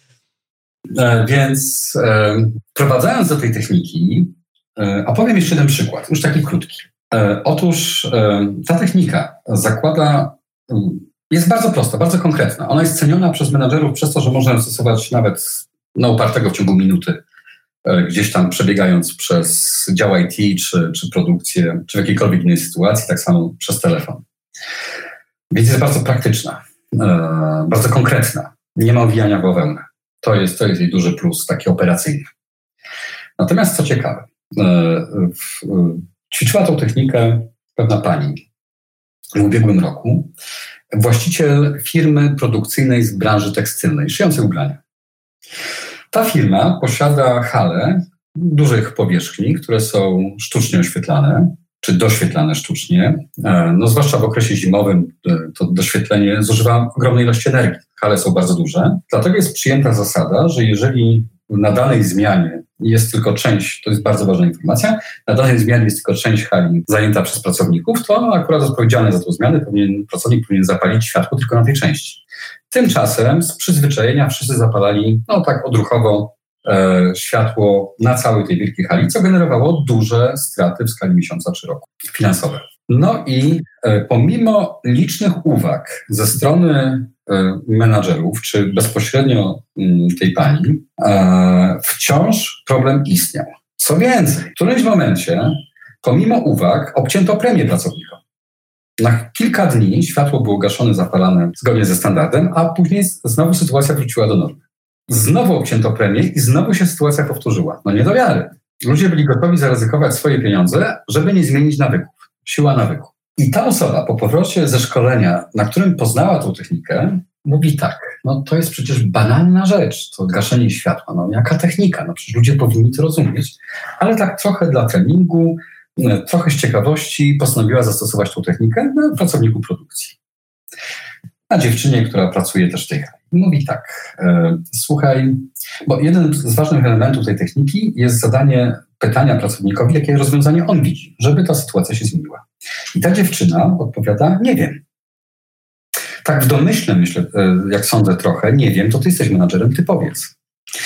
Więc wprowadzając do tej techniki, opowiem jeszcze jeden przykład, już taki krótki. Otóż ta technika zakłada jest bardzo prosta, bardzo konkretna. Ona jest ceniona przez menadżerów przez to, że można ją stosować nawet na upartego w ciągu minuty, e, gdzieś tam przebiegając przez dział IT, czy, czy produkcję, czy w jakiejkolwiek innej sytuacji, tak samo przez telefon. Więc jest bardzo praktyczna, e, bardzo konkretna. Nie ma owijania w bawełnę. To jest, to jest jej duży plus, taki operacyjny. Natomiast co ciekawe, e, ćwiczyła tą technikę pewna pani w ubiegłym roku, właściciel firmy produkcyjnej z branży tekstylnej, szyjącej ubrania. Ta firma posiada hale dużych powierzchni, które są sztucznie oświetlane, czy doświetlane sztucznie. E, no, zwłaszcza w okresie zimowym e, to doświetlenie zużywa ogromnej ilości energii. Hale są bardzo duże. Dlatego jest przyjęta zasada, że jeżeli na danej zmianie jest tylko część, to jest bardzo ważna informacja, na danej zmianie jest tylko część hali zajęta przez pracowników, to akurat odpowiedzialny za tę zmianę powinien, pracownik powinien zapalić światło tylko na tej części. Tymczasem z przyzwyczajenia wszyscy zapalali, no tak odruchowo, e, światło na całej tej wielkiej hali, co generowało duże straty w skali miesiąca czy roku finansowe. No i e, pomimo licznych uwag ze strony e, menadżerów, czy bezpośrednio mm, tej pani, e, wciąż problem istniał. Co więcej, w którymś momencie, pomimo uwag, obcięto premię pracownikom. Na kilka dni światło było gaszone, zapalane zgodnie ze standardem, a później znowu sytuacja wróciła do normy. Znowu obcięto premię i znowu się sytuacja powtórzyła. No nie do wiary. Ludzie byli gotowi zaryzykować swoje pieniądze, żeby nie zmienić nawyków. Siła nawyku. I ta osoba po powrocie ze szkolenia, na którym poznała tą technikę, mówi tak, no to jest przecież banalna rzecz, to gaszenie światła, no jaka technika, no przecież ludzie powinni to rozumieć, ale tak trochę dla treningu, E, trochę z ciekawości postanowiła zastosować tą technikę na pracowniku produkcji. Na dziewczynie, która pracuje też w tej. Mówi tak, e, słuchaj, bo jeden z ważnych elementów tej techniki jest zadanie pytania pracownikowi, jakie rozwiązanie on widzi, żeby ta sytuacja się zmieniła. I ta dziewczyna odpowiada, nie wiem. Tak w domyśle, myślę, e, jak sądzę trochę, nie wiem, to ty jesteś menadżerem, ty powiedz.